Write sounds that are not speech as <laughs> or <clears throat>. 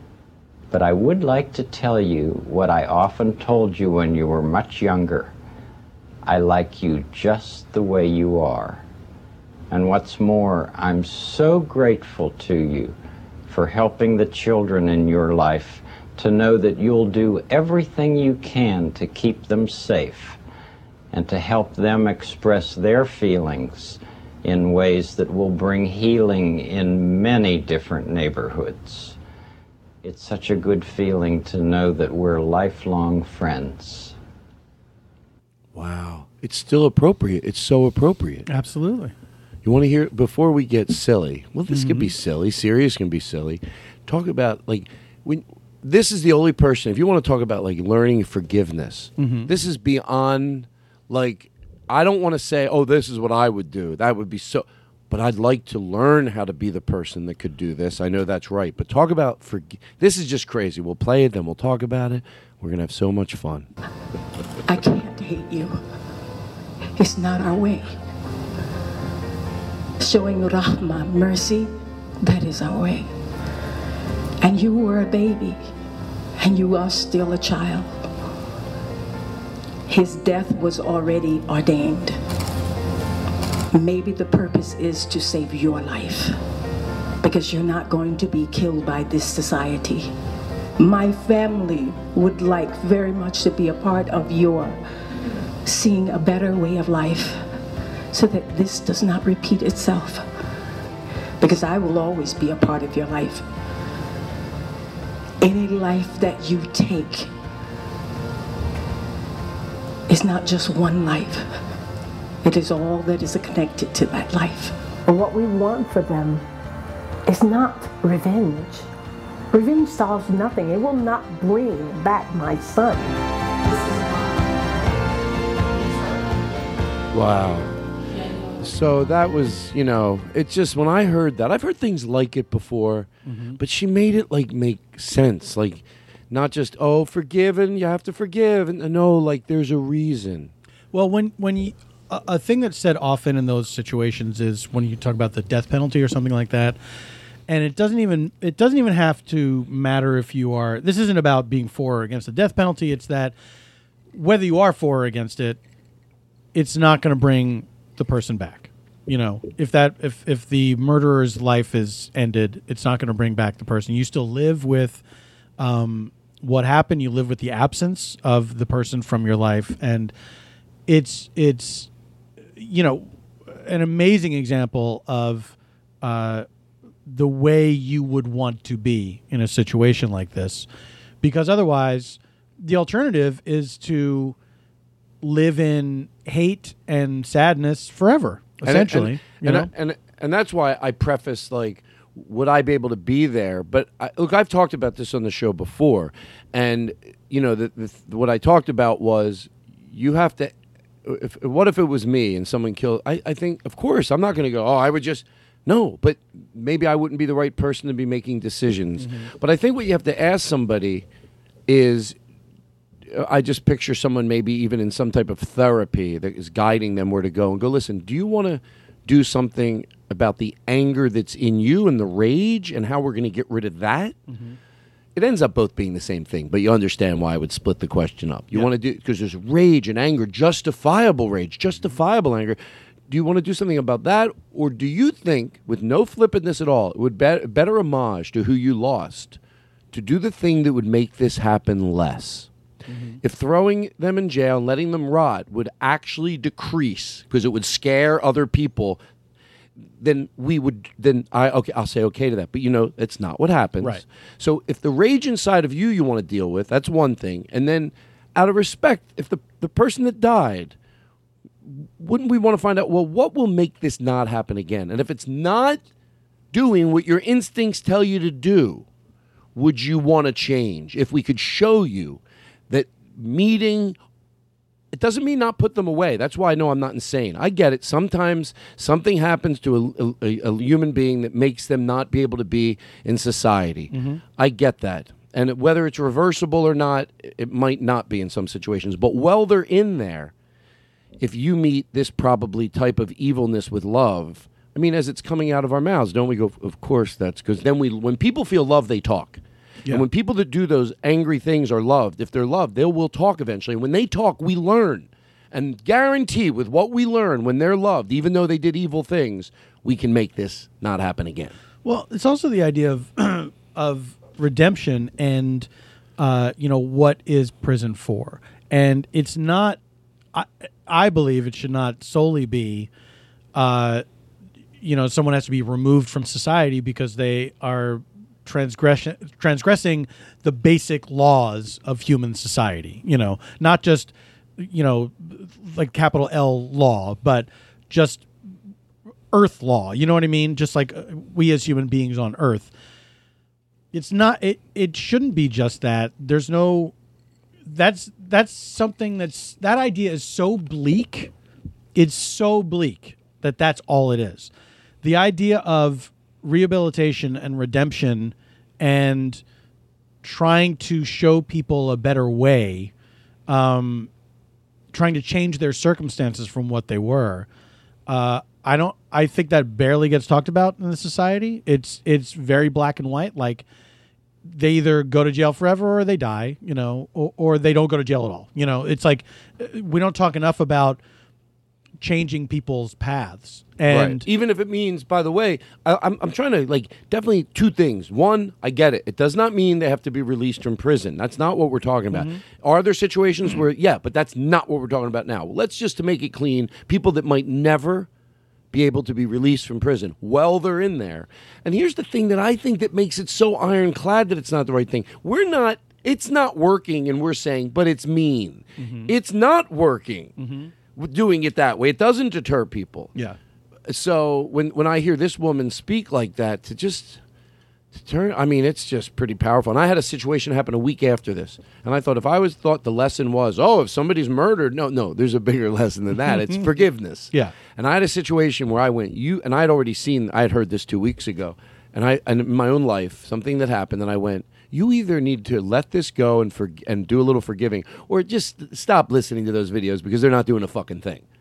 But I would like to tell you what I often told you when you were much younger. I like you just the way you are. And what's more, I'm so grateful to you for helping the children in your life to know that you'll do everything you can to keep them safe and to help them express their feelings in ways that will bring healing in many different neighborhoods. It's such a good feeling to know that we're lifelong friends. Wow. It's still appropriate. It's so appropriate. Absolutely. You want to hear before we get silly? Well, this Mm-hmm. could be silly. Serious can be silly. Talk about like when this is the only person. If you want to talk about like learning forgiveness, Mhm. Mm-hmm. this is beyond like I don't want to say, oh, this is what I would do. That would be so. But I'd like to learn how to be the person that could do this. I know that's right. But talk about forg This is just crazy. We'll play it, then we'll talk about it. We're gonna have so much fun. I can't hate you. It's not our way. Showing Rahma mercy, that is our way. And you were a baby, and you are still a child. His death was already ordained. Maybe the purpose is to save your life, because you're not going to be killed by this society. My family would like very much to be a part of your seeing a better way of life so that this does not repeat itself. Because I will always be a part of your life. Any life that you take is not just one life, it is all that is connected to that life. And what we want for them is not revenge. Revenge solves nothing. It will not bring back my son. Wow. So that was, you know, it's just when I heard that, I've heard things like it before, but she made it like make sense. Like, not just, oh, forgiven, you have to forgive. And no, like, there's a reason. Well, when when you, a, a thing that's said often in those situations is when you talk about the death penalty or something like that, and it doesn't even it doesn't even have to matter if you are. This isn't about being for or against the death penalty. It's that whether you are for or against it, it's not going to bring the person back. You know, if that if if the murderer's life is ended, it's not going to bring back the person. You still live with um, what happened. You live with the absence of the person from your life, and it's it's you know an amazing example of uh, the way you would want to be in a situation like this, because otherwise the alternative is to live in hate and sadness forever, essentially. you and, know? and, and and that's why I preface like, would I be able to be there? But I, look, I've talked about this on the show before, and you know, the, the, what I talked about was you have to. If, what if it was me and someone killed? I, I think, of course, I'm not going to go. Oh, I would just no, but maybe I wouldn't be the right person to be making decisions. Mm-hmm. But I think what you have to ask somebody is uh, I just picture someone maybe even in some type of therapy that is guiding them where to go and go, listen, do you want to do something about the anger that's in you and the rage and how we're going to get rid of that? It ends up both being the same thing, but you understand why I would split the question up. You want to do, because there's rage and anger, justifiable rage, justifiable anger. Do you want to do something about that? Or do you think, with no flippantness at all, it would be- better homage to who you lost to do the thing that would make this happen less? if throwing them in jail and letting them rot would actually decrease because it would scare other people then we would then i okay i'll say okay to that but you know it's not what happens Right. so if the rage inside of you you want to deal with that's one thing and then out of respect if the the person that died wouldn't we want to find out well what will make this not happen again and if it's not doing what your instincts tell you to do would you want to change if we could show you that meeting it doesn't mean not put them away that's why i know i'm not insane i get it sometimes something happens to a, a- a human being that makes them not be able to be in society Mhm. i get that and whether it's reversible or not it might not be in some situations but while they're in there if you meet this probably type of evilness with love i mean as it's coming out of our mouths don't we go of course that's because then we when people feel love they talk and when people that do those angry things are loved if they're loved they will talk eventually and when they talk we learn and guarantee with what we learn when they're loved even though they did evil things we can make this not happen again Well, it's also the idea of <clears throat> of redemption and uh, you know what is prison for, and it's not. I I believe it should not solely be, uh, you know, someone has to be removed from society because they are transgression transgressing the basic laws of human society. You know, not just you know like capital L law, but just earth law you know what i mean just like uh, we as human beings on earth it's not it it shouldn't be just that there's no that's that's something that's that idea is so bleak it's so bleak that that's all it is the idea of rehabilitation and redemption and trying to show people a better way um trying to change their circumstances from what they were. Uh, I don't. I think that barely gets talked about in the society. It's it's very black and white. Like they either go to jail forever or they die. You know, or, or they don't go to jail at all. You know, it's like uh, we don't talk enough about changing people's paths and. Right. even if it means by the way I, I'm, I'm trying to like definitely two things one i get it it does not mean they have to be released from prison that's not what we're talking about Mhm. are there situations where yeah but that's not what we're talking about now let's just to make it clean people that might never be able to be released from prison while they're in there and here's the thing that i think that makes it so ironclad that it's not the right thing we're not it's not working and we're saying but it's mean it's not working w- doing it that way it doesn't deter people Yeah. so when when I hear this woman speak like that, to just to turn, I mean, it's just pretty powerful. And I had a situation happen a week after this, and I thought if I was thought the lesson was, oh, if somebody's murdered, no, no, there's a bigger <laughs> lesson than that. It's forgiveness. Yeah. And I had a situation where I went, you and I had already seen, I had heard this two weeks ago, and I and in my own life something that happened, and I went. You either need to let this go and for, and do a little forgiving, or just stop listening to those videos because they're not doing a fucking thing.